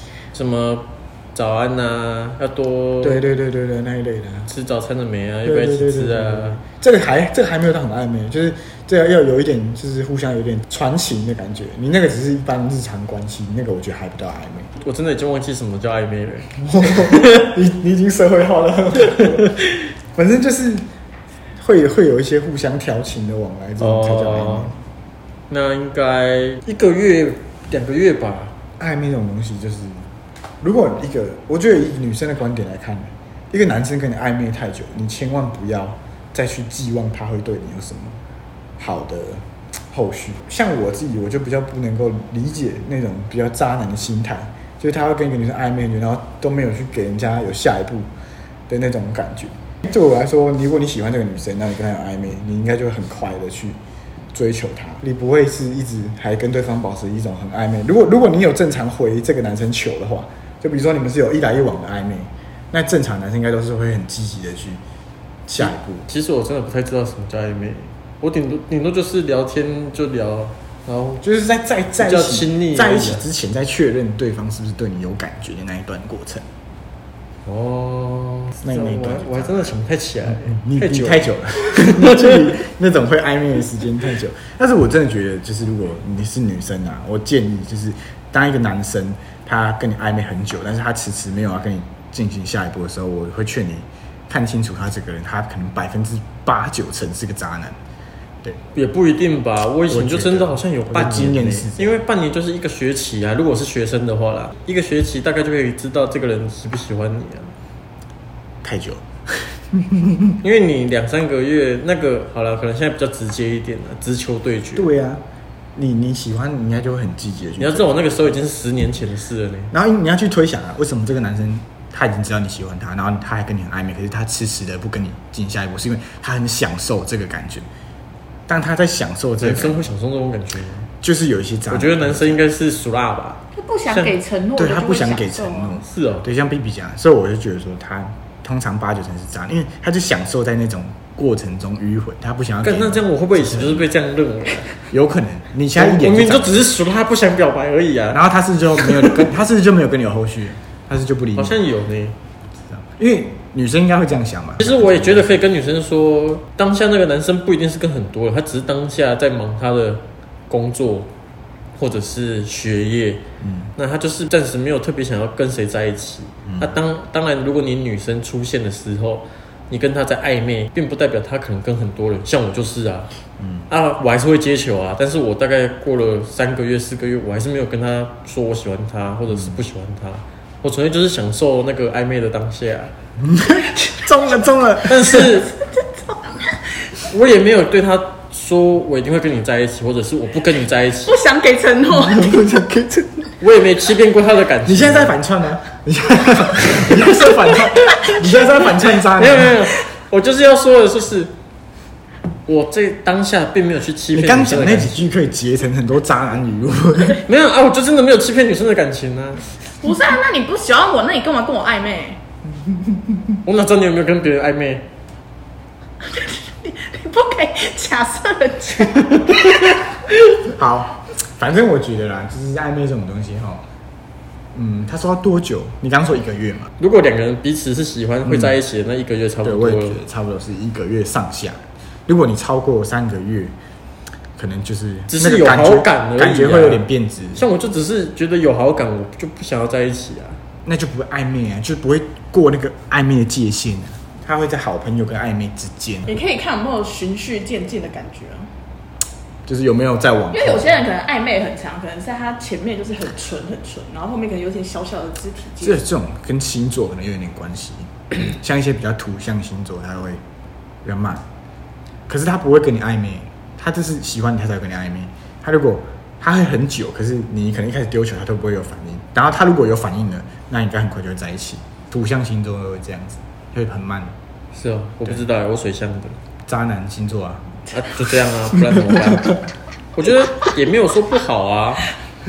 什么早安呐、要多对对对对对那一类的啊。吃早餐了没啊？要对不要对一对起对吃对啊？这个还这个还没有到很暧昧，就是这个要有一点就是互相有点传情的感觉。你那个只是一般日常关系，那个我觉得还不到暧昧。我真的已经忘记什么叫暧昧了。 你你已经社会化了， 反正就是会会有一些互相调情的往来，这种才叫暧昧哦。，那应该一个月、两个月吧。暧昧这种东西就是，如果一个我觉得以女生的观点来看，一个男生跟你暧昧太久，你千万不要再去寄望他会对你有什么好的后续。像我自己，我就比较不能够理解那种比较渣男的心态，就是他会跟一个女生暧昧，然后都没有去给人家有下一步的那种感觉。对我来说，如果你喜欢这个女生，那你跟她有暧昧，你应该就会很快的去追求她，你不会是一直还跟对方保持一种很暧昧。如果如果你有正常回这个男生球的话，就比如说你们是有一来一往的暧昧，那正常男生应该都是会很积极的去下一步。其实我真的不太知道什么叫暧昧，我顶多顶多就是聊天就聊，然后就是在在在比一较起亲密而已啊在一起之前，在确认对方是不是对你有感觉的那一段过程，哦，那这样那我段还我还真的想不太起来，你太你久太了久 了，你距离那种会暧昧的时间太久。但是我真的觉得，就是如果你是女生啊，我建议就是当一个男生他跟你暧昧很久，但是他迟迟没有要跟你进行下一步的时候，我会劝你看清楚他这个人，他可能百分之八九成是个渣男。对，也不一定吧。我以前我觉就得真的好像有半我的经年验呢是这因为半年就是一个学期啊。如果是学生的话啦，一个学期大概就可以知道这个人喜不喜欢你啊。太久了。因为你两三个月那个好了，可能现在比较直接一点了，直球对决。对啊，你你喜欢，你应该就会很积极的去。你要知道，我那个时候已经是十年前的事了呢。然后你要去推想啊，为什么这个男生他已经知道你喜欢他，然后他还跟你很暧昧，可是他迟迟的不跟你进下一步，是因为他很享受这个感觉。但他在享受这男个感生觉，会享受这种感觉吗？就是有一些渣我男。觉得男生应该是熟辣吧。他不想给承诺，对就他会不想给承享受啊诺，是哦对，像 B B 讲的，所以我就觉得说他通常八九成是渣男，因为他就享受在那种过程中迂回，他不想要给干你。那这样我会不会以前就是被这样认为啊？有可能你现在一我眼明明长就只是熟辣，不想表白而已啊。然后他是不是就没有跟，他是不是就没有跟你有后续，他是不是就不理你，好像有呢。因为女生应该会这样想吧？其实我也觉得可以跟女生说，当下那个男生不一定是跟很多人，他只是当下在忙他的工作或者是学业，嗯那他就是暂时没有特别想要跟谁在一起。那当当然，如果你女生出现的时候，你跟他在暧昧，并不代表他可能跟很多人，像我就是啊，嗯啊，我还是会接球啊，但是我大概过了三个月、四个月，我还是没有跟他说我喜欢他，或者是嗯不喜欢他。我纯粹就是享受那个暧昧的当下、啊中了中了，但 是我也没有对他说我一定会跟你在一起，或者是我不跟你在一起，不想给承 诺，我想跟这，我也没欺骗过他的感情。你现在在反串吗？你现在在反你现在在反串，你现在在反串渣没有没有没男吗？有，我就是要说的就是，我这当下并没有去欺你骗刚女生的讲那感几情，句可以结成很多渣男 语录，没有啊，我就真的没有欺骗女生的感情啊。不是啊？那你不喜欢我，那你干嘛跟我暧昧？我哪知道你有没有跟别人暧昧？你不可以假设人家，好，反正我觉得啦，就是暧昧这种东西哈，嗯，他说要多久？你刚说一个月嘛？如果两个人彼此是喜欢会在一起的，那一个月差不对，多我也了觉。得差不多是一个月上下。如果你超过三个月，可能就是只是那个有感觉好感而已啊感觉会有点变质，像我就只是觉得有好感，我就不想要在一起啊。那就不会暧昧啊，就不会过那个暧昧的界限啊。他会在好朋友跟暧昧之间，啊你可以看有没有循序渐进的感觉啊。就是有没有在往后因为有些人可能暧昧很长，可能在他前面就是很纯很纯，然后后面可能有点小小的肢体接这触。这种跟星座可能有点关系， 像一些比较土象星座，他会比较慢，可是他不会跟你暧昧，他就是喜欢你，他才会跟你暧昧。他如果他会很久，可是你可能一开始丢球，他都不会有反应。然后他如果有反应了，那你应该很快就会在一起。土象星座都会这样子，会很慢。是哦，我不知道，我水象的渣男星座啊，啊，就这样啊，不然怎么办？ 我觉得也没有说不好啊，